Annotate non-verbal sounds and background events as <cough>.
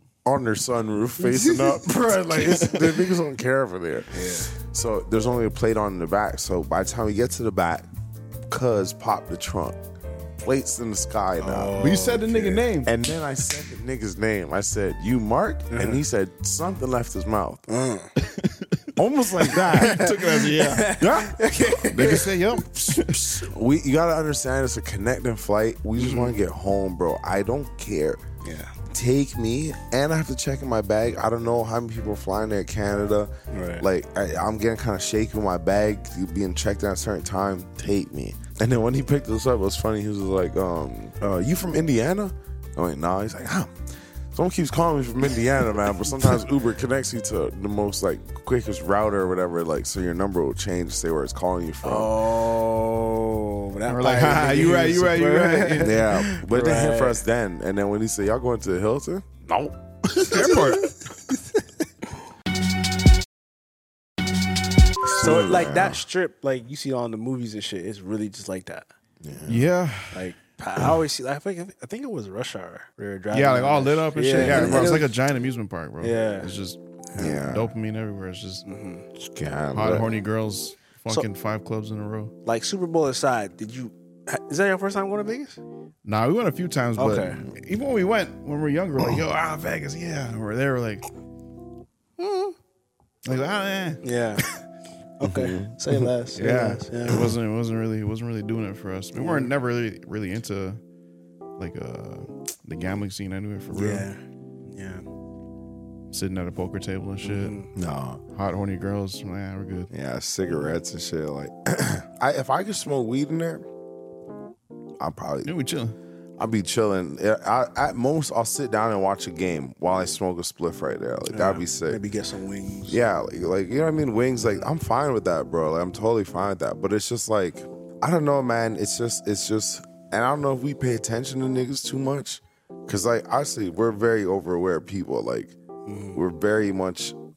on their sunroof facing up, bro. Like <laughs> it's, the niggas don't care over there. So there's only a plate on the back. So by the time we get to the back, cuz pop the trunk, plates in the sky now. But you said the nigga name. And then I said the nigga's name. I said, "You Mark," and he said something left his mouth, almost like that. Took it as a yeah. Yeah. <laughs> Nigga said, yo. we you gotta understand it's a connecting flight. We just want to get home, bro. I don't care. Yeah. Take me, and I have to check in my bag. I don't know how many people are flying there, Canada. Right. Like I, I'm getting kind of shaky with my bag being checked at a certain time. Take me. And then when he picked us up, it was funny. He was like, um, uh, "You from Indiana?" I'm like, "Nah." He's like, "Huh." Someone keeps calling me from Indiana, man, but <laughs> sometimes Uber connects you to the most like quickest router or whatever, like so your number will change to say where it's calling you from. Oh, that We're like, ha, you right, you right, you right. <laughs> Yeah, but they hit for Right. us then, and then when he said, "Y'all going to the Hilton?" No. <laughs> So like that strip, like you see on the movies and shit, it's really just like that. Yeah. Like I always see. I think I think it was Rush Hour. We were driving. Yeah, like on all that lit up and shit. shit. Yeah, bro. It's it like a was- giant amusement park, bro. Yeah. It's just Yeah. dopamine everywhere. It's just God, hot, but- horny girls fucking five clubs in a row. like Super Bowl aside. Did you? Is that your first time going to Vegas? Nah, we went a few times, but Okay. even when we went when we were younger, we're like, yo, ah, Vegas, yeah. And we're there, we're like, mm. like ah, eh. Yeah. <laughs> okay. Say less. Say Mm-hmm. yeah. less. It wasn't. It wasn't really. It wasn't really doing it for us. We weren't never really really into like uh the gambling scene. I knew it for real. Yeah. Yeah. Sitting at a poker table and shit. No. Hot horny girls. Man, we're good. Mm-hmm. Yeah, cigarettes and shit. Like, <clears throat> I, if I could smoke weed in there, I Yeah, probably we chilling. I'd be chilling. I, I- at most, I'll sit down and watch a game while I smoke a spliff right there. Like that'd be sick. Maybe get some wings. Yeah, like, like you know what I mean. Wings, like I'm fine with that, bro. Like I'm totally fine with that. But it's just like I don't know, man. It's just it's just, and I don't know if we pay attention to niggas too much, cause like honestly, we're very overaware people. Like we're very much,